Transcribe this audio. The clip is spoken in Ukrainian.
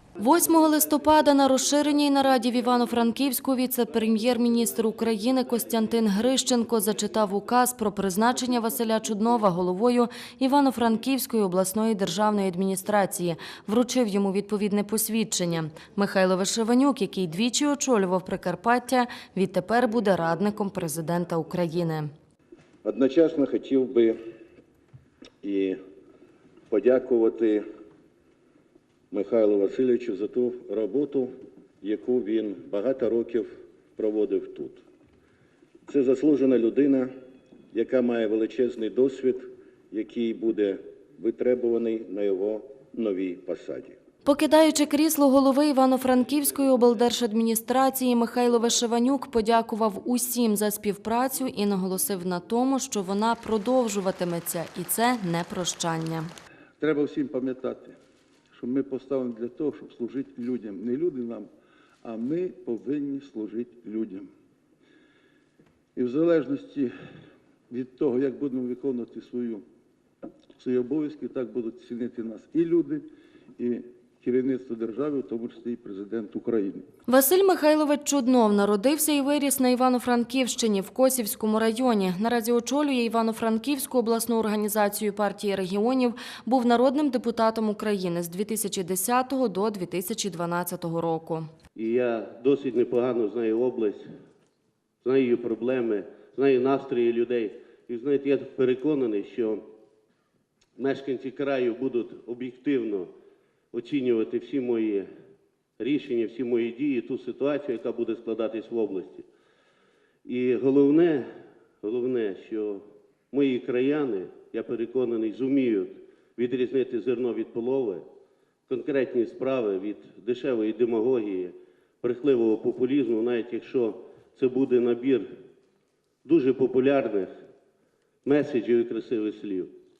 8 листопада на розширеній нараді в Івано-Франківську віце-прем'єр-міністр України Костянтин Грищенко зачитав указ про призначення Василя Чуднова головою Івано-Франківської обласної державної адміністрації. Вручив йому відповідне посвідчення. Михайло Вишиванюк, який двічі очолював Прикарпаття, відтепер буде радником президента України. Одночасно хотів би і подякувати Михайлу Васильовичу за ту роботу, яку він багато років проводив тут. Це заслужена людина, яка має величезний досвід, який буде витребуваний на його новій посаді. Покидаючи крісло голови Івано-Франківської облдержадміністрації, Михайло Вишиванюк подякував усім за співпрацю і наголосив на тому, що вона продовжуватиметься, і це не прощання. Треба всім пам'ятати, що ми поставлені для того, щоб служити людям. Не люди нам, а ми повинні служити людям. І в залежності від того, як будемо виконувати свою, свої обов'язки, так будуть цінити нас і люди, і керівництво держави, в тому числі і президент України. Василь Михайлович Чуднов народився і виріс на Івано-Франківщині в Косівському районі. Наразі очолює Івано-Франківську обласну організацію партії регіонів. Був народним депутатом України з 2010 до 2012 року. І я досить непогано знаю область, знаю її проблеми, знаю настрої людей. І знаєте, я переконаний, що мешканці краю будуть об'єктивно оцінювати всі мої рішення, всі мої дії, ту ситуацію, яка буде складатись в області. І головне, головне, що мої краяни, я переконаний, зуміють відрізнити зерно від полови, конкретні справи від дешевої демагогії, брехливого популізму, навіть якщо це буде набір дуже популярних меседжів і красивих слів.